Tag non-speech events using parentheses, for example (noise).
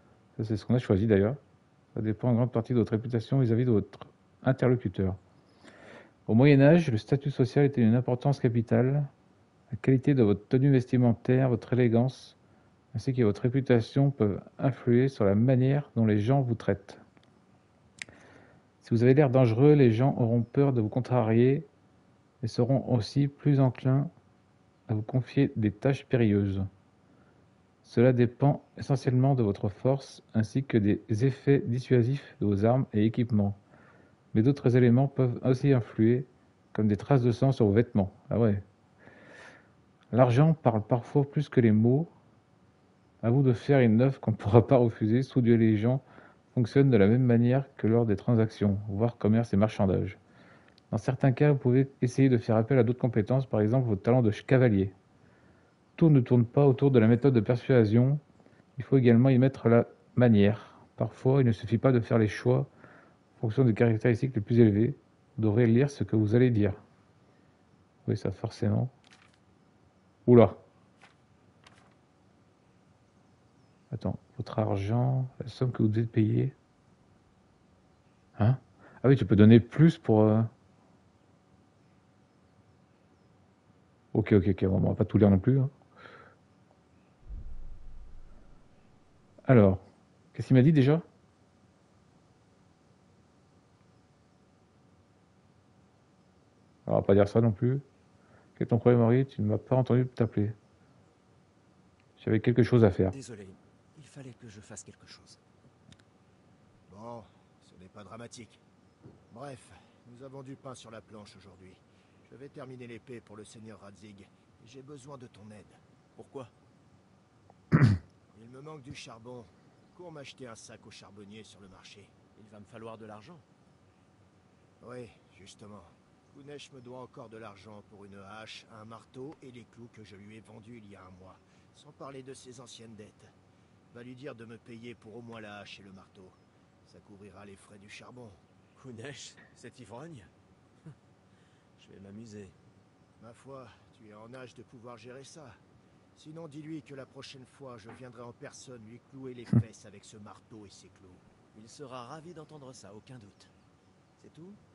C'est ce qu'on a choisi d'ailleurs. Ça dépend en grande partie de votre réputation vis-à-vis de votre interlocuteur. Au Moyen Âge, le statut social était d'une importance capitale. La qualité de votre tenue vestimentaire, votre élégance, ainsi que votre réputation peuvent influer sur la manière dont les gens vous traitent. Si vous avez l'air dangereux, les gens auront peur de vous contrarier et seront aussi plus enclins à vous confier des tâches périlleuses. Cela dépend essentiellement de votre force ainsi que des effets dissuasifs de vos armes et équipements. Mais d'autres éléments peuvent aussi influer, comme des traces de sang sur vos vêtements. Ah ouais. L'argent parle parfois plus que les mots. À vous de faire une œuvre qu'on ne pourra pas refuser. Soudieux les gens fonctionnent de la même manière que lors des transactions, voire commerce et marchandage. Dans certains cas, vous pouvez essayer de faire appel à d'autres compétences, par exemple votre talent de cavalier tout ne tourne pas autour de la méthode de persuasion, il faut également y mettre la manière. Parfois, il ne suffit pas de faire les choix en fonction des caractéristiques les plus élevées. Vous devrez lire ce que vous allez dire. Oui, ça forcément. Oula. Attends, votre argent, la somme que vous devez payer. Hein? Ah oui, tu peux donner plus pour... Euh, ok, ok, ok, on va pas tout lire non plus. Hein. Alors, qu'est-ce qu'il m'a dit déjà? On va pas dire ça non plus. Quel est ton problème, Henri? Tu ne m'as pas entendu t'appeler. J'avais quelque chose à faire. Désolé, il fallait que je fasse quelque chose. Bon, ce n'est pas dramatique. Bref, nous avons du pain sur la planche aujourd'hui. Je vais terminer l'épée pour le seigneur Radzig. J'ai besoin de ton aide. Pourquoi? Il me manque du charbon. Cours m'acheter un sac au charbonnier sur le marché. Il va me falloir de l'argent. Oui, justement. Kounesh me doit encore de l'argent pour une hache, un marteau et les clous que je lui ai vendus il y a un mois. Sans parler de ses anciennes dettes. Va lui dire de me payer pour au moins la hache et le marteau. Ça couvrira les frais du charbon. Kounesh, cet ivrogne? (laughs) Je vais m'amuser. Ma foi, tu es en âge de pouvoir gérer ça. Sinon, dis-lui que la prochaine fois, je viendrai en personne lui clouer les fesses avec ce marteau et ses clous. Il sera ravi d'entendre ça, aucun doute. C'est tout?